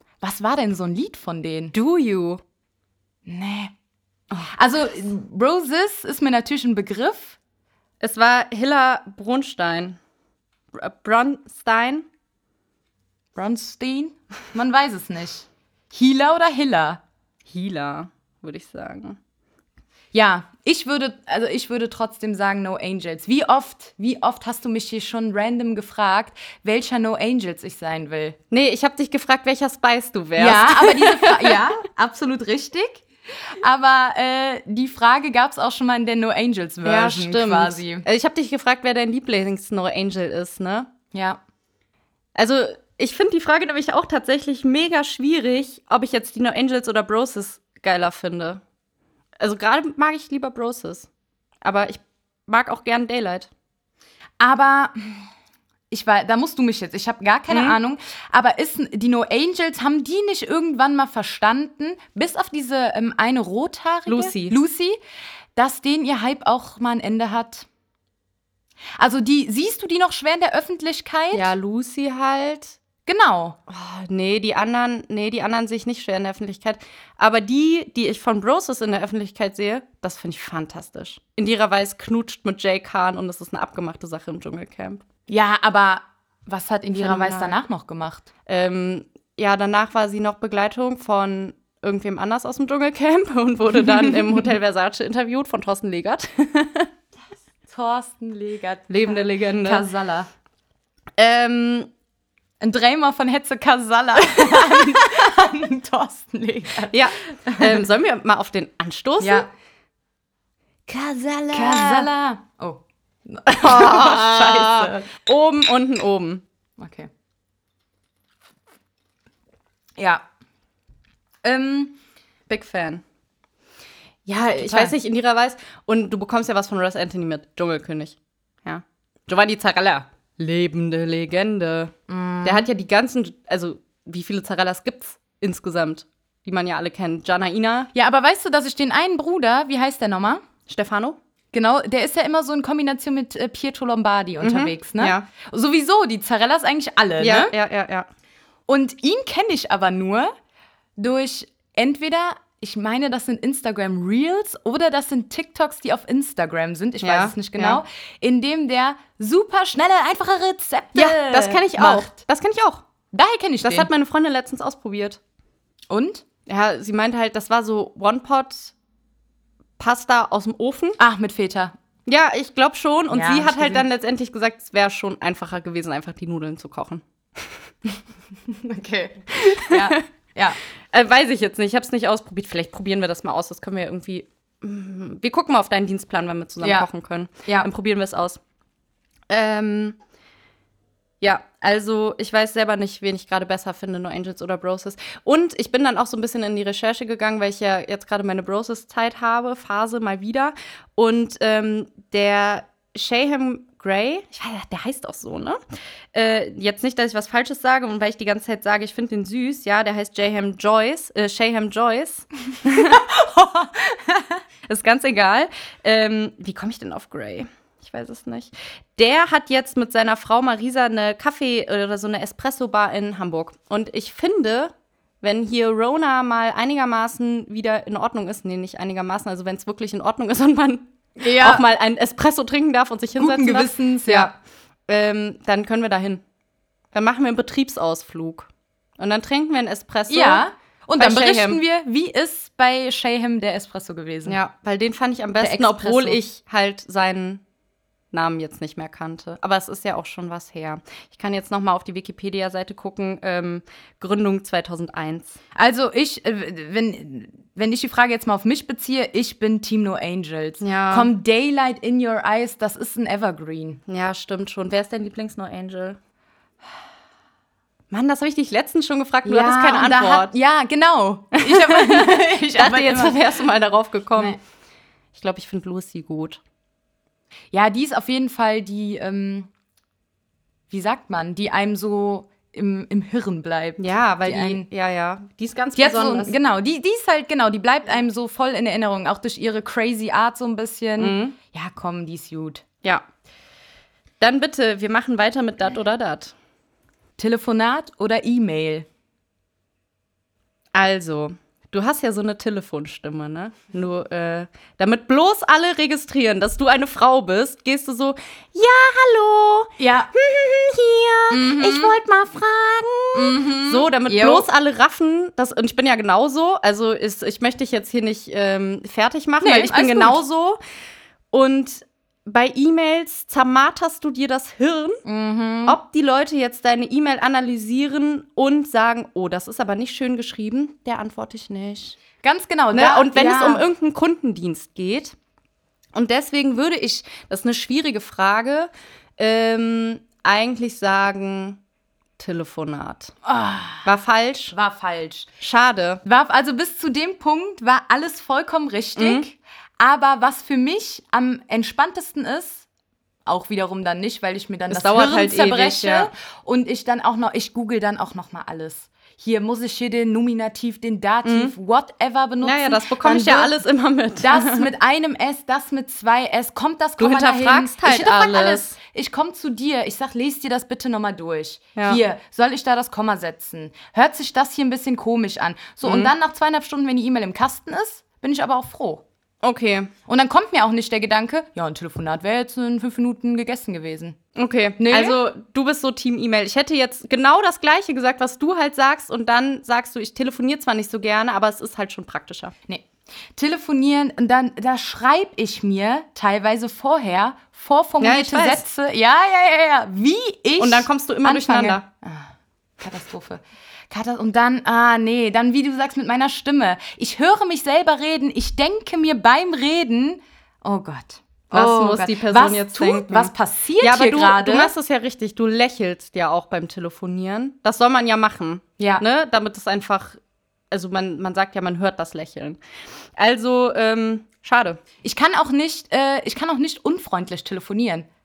Was war denn so ein Lied von denen? Do you? Nee. Also, Broses ist mir natürlich ein Begriff. Es war Hilla Brunstein. Br- äh, Bronstein? Bronstein? Man weiß es nicht. Hila oder Hilla? Hila, würde ich sagen. Ja, ich würde, also ich würde trotzdem sagen No Angels. Wie oft, wie oft hast du mich hier schon random gefragt, welcher No Angels ich sein will? Nee, ich habe dich gefragt, welcher Spice du wärst. Ja, aber diese Fra ja, absolut richtig. Aber äh, die Frage gab es auch schon mal in der No Angels Version quasi. Äh, Ich habe dich gefragt, wer dein Lieblings-No Angel ist, ne? Ja. Also, ich finde die Frage nämlich auch tatsächlich mega schwierig, ob ich jetzt die No Angels oder Broses geiler finde. Also, gerade mag ich lieber Broses. Aber ich mag auch gern Daylight. Aber ich war, da musst du mich jetzt, ich habe gar keine Ahnung. Aber ist, die No Angels, haben die nicht irgendwann mal verstanden, bis auf diese ähm, eine rothaarige Lucy. Lucy, dass denen ihr Hype auch mal ein Ende hat? Also die, siehst du die noch schwer in der Öffentlichkeit? Ja, Lucy halt. Genau. Oh, nee, die anderen, nee, die anderen sehe ich nicht schwer in der Öffentlichkeit. Aber die, die ich von Broses in der Öffentlichkeit sehe, das finde ich fantastisch. Indira Weiß knutscht mit Jay Khan und es ist eine abgemachte Sache im Dschungelcamp. Ja, aber was hat Indira Phänomenal. Weiß danach noch gemacht? Ähm, ja, danach war sie noch Begleitung von irgendwem anders aus dem Dschungelcamp und wurde dann im Hotel Versace interviewt von Thorsten Legert. Thorsten Legert. Lebende Äh. Legende. Kasala. Ähm, Ein Dreimer von Hetze Kasala an, an Thorsten Legert. ja, ähm, sollen wir mal auf den anstoßen? Ja. Kasala. Kasala. Oh, Scheiße. Oben, unten, oben. Okay. Ja. Ähm, Big Fan. Ja, ich Total. weiß nicht, Indira weiß. Und du bekommst ja was von Russ Anthony mit. Dschungelkönig. Ja. Giovanni Zarella. Lebende Legende. Mhm. Der hat ja die ganzen, also wie viele Zarellas gibt's insgesamt? Die man ja alle kennt. Jana Ina, ja, aber weißt du, dass ich den einen Bruder, wie heißt der nochmal? Stefano. Genau, der ist ja immer so in Kombination mit äh, Pietro Lombardi unterwegs, ne? ja. Sowieso, die Zarellas eigentlich alle, Ja, ne? ja, ja, ja. Und ihn kenne ich aber nur durch entweder, ich meine, das sind Instagram Reels oder das sind TikToks, die auf Instagram sind, ich Ja, weiß es nicht genau, ja. in dem der super schnelle, einfache Rezepte Ja, das kenne ich auch. Äh, macht. Das kenne ich auch. Daher kenne ich Das den. hat meine Freundin letztens ausprobiert. Und? Ja, sie meinte halt, das war so One-Pot-Pasta aus dem Ofen. Ach, Ah, mit Feta. Ja, ich glaube schon. Und Ja, sie hab hat ich halt gesehen. dann letztendlich gesagt, es wäre schon einfacher gewesen, einfach die Nudeln zu kochen. Okay. Ja, ja. Äh, weiß ich jetzt nicht. Ich habe es nicht ausprobiert. Vielleicht probieren wir das mal aus. Das können wir irgendwie. Mm, Wir gucken mal auf deinen Dienstplan, wenn wir zusammen Ja. kochen können. Ja. Dann probieren wir es aus. Ähm, ja, also ich weiß selber nicht, wen ich gerade besser finde, No Angels oder Broses. Und ich bin dann auch so ein bisschen in die Recherche gegangen, weil ich ja jetzt gerade meine Broses-Zeit habe, Phase mal wieder. Und ähm, der Shaham Gray, ich weiß, der heißt auch so, ne? Äh, jetzt nicht, dass ich was Falsches sage und weil ich die ganze Zeit sage, ich finde den süß, ja, der heißt Jaham Joyce, äh, Shaham Joyce. Ist ganz egal. Ähm, wie komme ich denn auf Grey? Ich weiß es nicht. Der hat jetzt mit seiner Frau Marisa eine Kaffee- äh, oder so eine Espresso-Bar in Hamburg. Und ich finde, wenn hier Rona mal einigermaßen wieder in Ordnung ist, nee, nicht einigermaßen, also wenn es wirklich in Ordnung ist und man Ja. auch mal einen Espresso trinken darf und sich hinsetzen Guten darf, Gewissens, ja. ähm, dann können wir da hin. Dann machen wir einen Betriebsausflug. Und dann trinken wir einen Espresso. Ja. Und Bei dann Shayham. berichten wir, wie ist bei Shayham der Espresso gewesen. Ja, weil den fand ich am besten, Espresso. obwohl ich halt seinen Namen jetzt nicht mehr kannte. Aber es ist ja auch schon was her. Ich kann jetzt noch mal auf die Wikipedia-Seite gucken. Ähm, Gründung 2001. Also ich, äh, wenn, wenn ich die Frage jetzt mal auf mich beziehe, ich bin Team No Angels. Ja. Komm, Daylight in Your Eyes, das ist ein Evergreen. Ja, stimmt schon. Wer ist dein Lieblings-No Angel? Mann, das habe ich dich letztens schon gefragt. Du hattest keine und da Antwort. Hat, ja, genau. Ich, hab, ich ich halt dachte, arbeite jetzt immer- wärst du mal darauf gekommen. Nee. Ich glaube, ich finde Lucy gut. Ja, die ist auf jeden Fall die, ähm, wie sagt man, die einem so im, im Hirn bleibt. Ja, weil Die die, einen- ja, ja. Die ist ganz Die hat so, besonders. genau, die, die ist halt, genau, die bleibt einem so voll in Erinnerung, auch durch ihre crazy Art so ein bisschen. Mhm. Ja, komm, die ist gut. ja. Dann bitte, wir machen weiter mit dat oder dat. Telefonat oder E-Mail? Also, du hast ja so eine Telefonstimme, ne? Nur, äh, damit bloß alle registrieren, dass du eine Frau bist, gehst du so, ja, hallo, Ja, hier, ich wollte mal fragen. So, damit Mhm. Jo. bloß alle raffen, das, und ich bin ja genauso, also ist, ich möchte dich jetzt hier nicht ähm, fertig machen, Nee, weil ich bin alles gut. genauso. Und bei E-Mails zermarterst du dir das Hirn, Mhm. ob die Leute jetzt deine E-Mail analysieren und sagen, oh, das ist aber nicht schön geschrieben, der antworte ich nicht. Ganz genau. Ne? da- und wenn ja. es um irgendeinen Kundendienst geht. Und deswegen würde ich, das ist eine schwierige Frage, ähm, eigentlich sagen, Telefonat. War falsch. Ah, War falsch. Schade. War, also bis zu dem Punkt war alles vollkommen richtig. Mhm. Aber was für mich am entspanntesten ist, auch wiederum dann nicht, weil ich mir dann Es das dauert Hirn halt ewig, zerbreche ja. und ich dann auch noch, ich google dann auch noch mal alles. Hier muss ich hier den Nominativ, den Dativ, whatever benutzen. Mhm. Naja, das bekomme Dann ich ja wird alles immer mit. Das mit einem S, das mit zwei S, kommt das Du Komma hinterfragst dahin? halt ich hinterfrag alles. Ich komme zu dir, ich sag, lest dir das bitte nochmal durch. Ja. Hier, soll ich da das Komma setzen? Hört sich das hier ein bisschen komisch an? So, Mhm. und dann nach zweieinhalb Stunden, wenn die E-Mail im Kasten ist, bin ich aber auch froh. Okay, Und dann kommt mir auch nicht der Gedanke, ja, ein Telefonat wäre jetzt in fünf Minuten gegessen gewesen. okay. Nee. Also du bist so Team E-Mail. Ich hätte jetzt genau das Gleiche gesagt, was du halt sagst. Und dann sagst du, ich telefoniere zwar nicht so gerne, aber es ist halt schon praktischer. Nee. Telefonieren und dann, da schreibe ich mir teilweise vorher vorformulierte Ja, ich weiß. Sätze. Ja, ja, ja, ja. Wie ich. Und dann kommst du immer anfange. durcheinander. Katastrophe. Katas und dann, ah nee, dann wie du sagst mit meiner Stimme. Ich höre mich selber reden, ich denke mir beim Reden, oh Gott. Was oh muss die Person was jetzt tut, denken? Was passiert Ja, aber hier du, gerade? du machst es ja richtig. Du lächelst ja auch beim Telefonieren. Das soll man ja machen. Ja. Ne? Damit es einfach, also man, man sagt ja, man hört das Lächeln. Also, ähm, schade. Ich kann auch nicht, äh, ich kann auch nicht unfreundlich telefonieren. Mhm.